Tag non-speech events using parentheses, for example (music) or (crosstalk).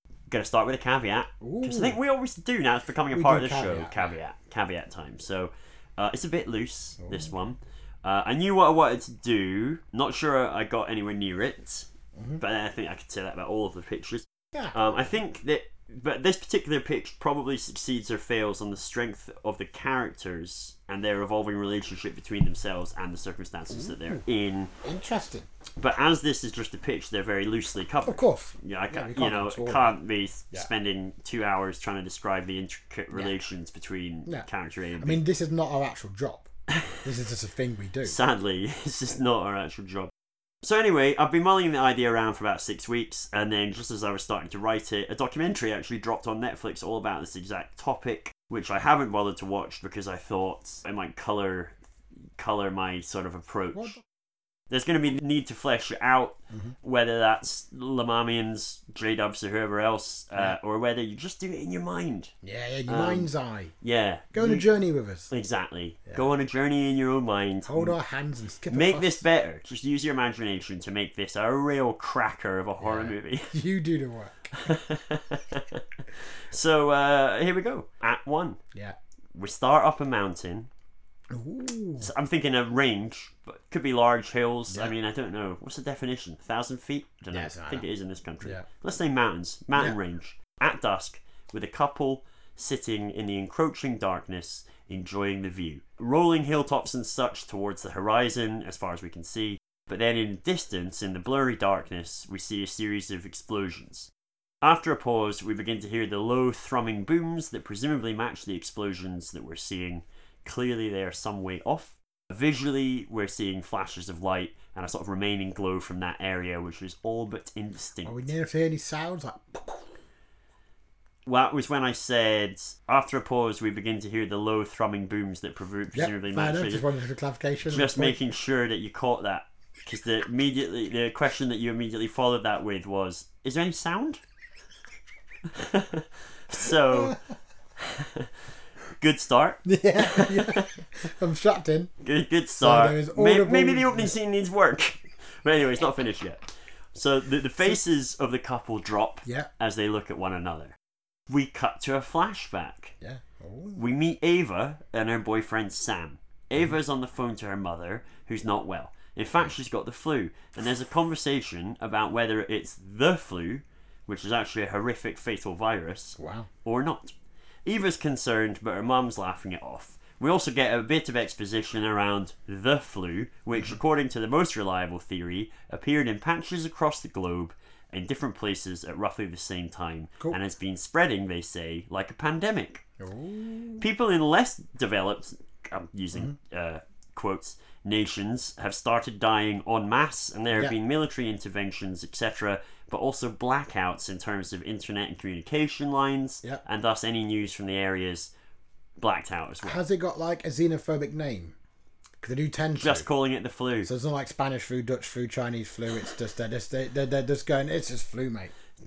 Gonna start with a caveat. Because I Ooh. think we always do now, it's becoming a We part do of the show. caveat, yeah. Caveat. Caveat time. So uh, it's a bit loose, this Oh. one. Uh, I knew what I wanted to do. Not sure I got anywhere near it. Mm-hmm. But I think I could say that about all of the pictures. Yeah. Um, I think that, but this particular pitch probably succeeds or fails on the strength of the characters and their evolving relationship between themselves and the circumstances that Mm-hmm. they're in. Interesting. But as this is just a pitch, they're very loosely covered. Of course. Yeah, I we can't, you can't know, go into all of can't be s- Yeah. spending two hours trying to describe the intricate relations between No. character A and B. I mean, this is not our actual job. (laughs) This is just a thing we do. Sadly, (laughs) this is not our actual job. So anyway, I've been mulling the idea around for about six weeks, and then just as I was starting to write it, a documentary actually dropped on Netflix all about this exact topic, which I haven't bothered to watch because I thought it might color color my sort of approach. What? There's going to be need to flesh it out, Mm-hmm. whether that's Lamamians, J Dubs, or whoever else, uh, or whether you just do it in your mind. Yeah, yeah, your mind's eye. Yeah. Go on a Um, You- journey with (laughs) us. Exactly. Go on a journey in your own mind. Hold our hands and skip. Make across. this better. Just use your imagination to make this a real cracker of a horror movie. (laughs) (laughs) You do the work. So uh, here we go. At one, Yeah. we start up a mountain. Ooh. So I'm thinking a range, but could be large hills. I Yeah. mean, I don't know. What's the definition? A thousand feet? I don't know. Yeah, it's I think not- it is in this country. Yeah. Let's say mountains. Mountain Yeah. range. At dusk, with a couple sitting in the encroaching darkness, enjoying the view. Rolling hilltops and such towards the horizon, as far as we can see. But then in distance, in the blurry darkness, we see a series of explosions. After a pause, we begin to hear the low thrumming booms that presumably match the explosions that we're seeing. Clearly, they are some way off. Visually, we're seeing flashes of light and a sort of remaining glow from that area, which is all but indistinct. Are we near to hear any sounds like? Well, that was when I said, after a pause, we begin to hear the low thrumming booms that prevu- Yep, presumably fair match enough. the- Just wanted a clarification. just making sure that you caught that because the immediately the question that you immediately followed that with was is there any sound (laughs) so (laughs) good start (laughs) Yeah, yeah. I'm strapped in. good, good start there is May- audible- maybe the opening scene needs work (laughs) but anyway it's not finished yet so the, the faces of the couple drop Yeah. as they look at one another we cut to a flashback Yeah. Oh. Ooh. we meet Ava and her boyfriend Sam. Ava's on the phone to her mother, who's not well. In fact, she's got the flu, and there's a conversation about whether it's the flu, which is actually a horrific fatal virus, Wow. or not. Eva's concerned, but her mum's laughing it off. We also get a bit of exposition around the flu, which, according to the most reliable theory, appeared in patches across the globe in different places at roughly the same time Cool. and has been spreading, they say, like a pandemic. Ooh. People in less developed, I'm using Mm-hmm. uh, quotes, nations have started dying en masse, and there have Yeah. been military interventions, etc., but also blackouts in terms of internet and communication lines, Yeah. and thus any news from the areas blacked out as well. Has it got like a xenophobic name? Because they do tend to. Just calling it the flu. so it's not like Spanish flu, Dutch flu, Chinese flu. It's just they're just they're, they're just going. It's just flu, mate.